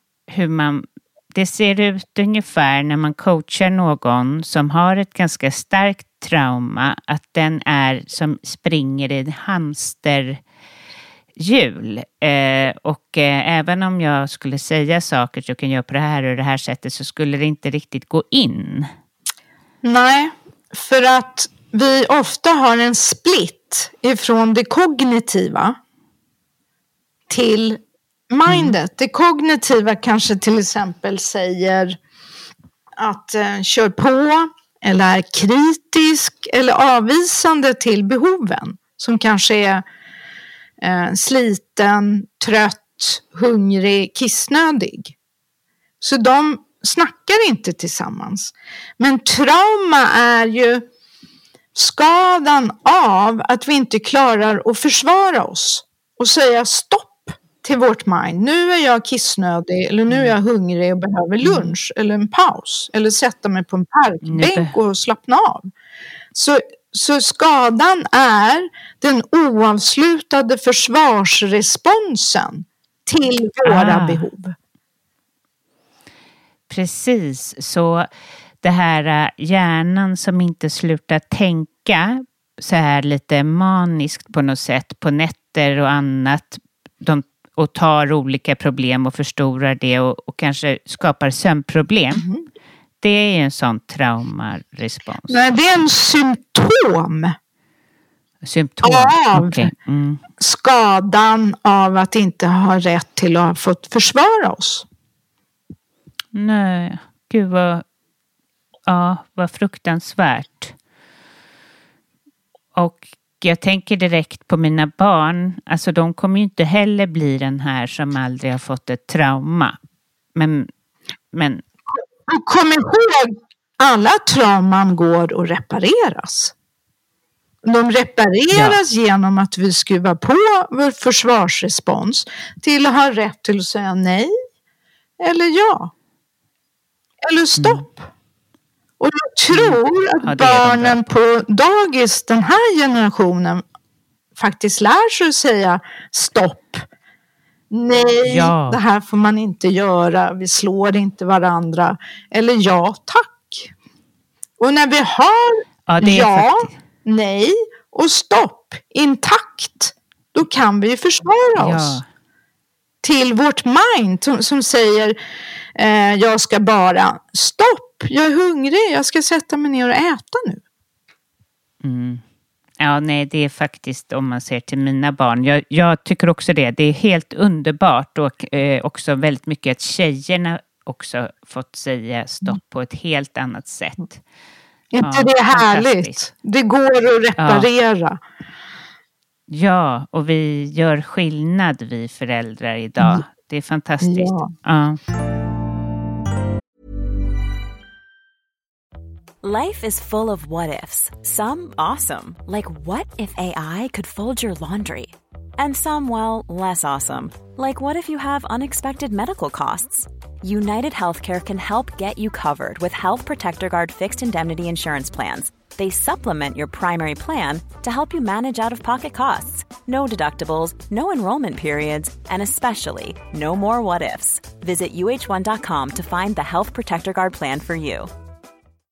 hur man det ser ut ungefär när man coachar någon som har ett ganska starkt trauma, att den är som springer i en hamsterhjul. Eh, och eh, även om jag skulle säga saker du kan göra på det här och det här sättet så skulle det inte riktigt gå in. Nej, för att vi ofta har en split ifrån det kognitiva till mindet. Det kognitiva kanske till exempel säger att eh, kör på eller är kritisk eller avvisande till behoven som kanske är eh, sliten, trött, hungrig, kissnödig. Så de snackar inte tillsammans. Men trauma är ju skadan av att vi inte klarar att försvara oss och säga stopp till vårt mind. Nu är jag kissnödig eller nu är jag hungrig och behöver lunch eller en paus eller sätta mig på en parkbänk och slappna av. Så, så skadan är den oavslutade försvarsresponsen till våra Ah. behov. Precis, så det här äh, hjärnan som inte slutar tänka så här lite maniskt på något sätt på nätter och annat de, och tar olika problem och förstorar det och, och kanske skapar sömnproblem. Det är ju en sån traumarespons. Nej, det är en symptom. Symptom. Av. Okej. Mm. skadan av att inte ha rätt till att ha fått försvara oss. Nej, gud vad, ja, vad fruktansvärt. Och jag tänker direkt på mina barn. Alltså de kommer ju inte heller bli den här som aldrig har fått ett trauma. Men, men Och kom ihåg, alla trauman går att repareras. De repareras genom att vi skruvar på vår försvarsrespons till att ha rätt till att säga nej eller ja. Eller stopp. Och jag tror att Ja, barnen på dagis, den här generationen, faktiskt lär sig att säga stopp. Nej, Ja. det här får man inte göra. Vi slår inte varandra. Eller ja, tack. Och när vi har ja, ja, nej och stopp intakt, då kan vi ju försvara oss till vårt mind som, som säger eh, jag ska bara stopp, jag är hungrig, jag ska sätta mig ner och äta nu. mm. ja, nej, det är faktiskt om man ser till mina barn. Jag, jag tycker också det. Det är helt underbart och eh, också väldigt mycket att tjejerna också fått säga stopp på ett helt annat sätt. inte Ja, det är härligt? Det går att reparera. Ja, och vi gör skillnad vi föräldrar idag. Det är fantastiskt. Ja. Ja. Life is full of what ifs. Some awesome, like what if AI could fold your laundry? And some, well, less awesome, like what if you have unexpected medical costs? United Healthcare can help get you covered with Health Protector Guard fixed indemnity insurance plans. They supplement your primary plan to help you manage out of pocket costs. No deductibles, no enrollment periods, and especially no more what ifs. Visit uh1.com to find the Health Protector Guard plan for you.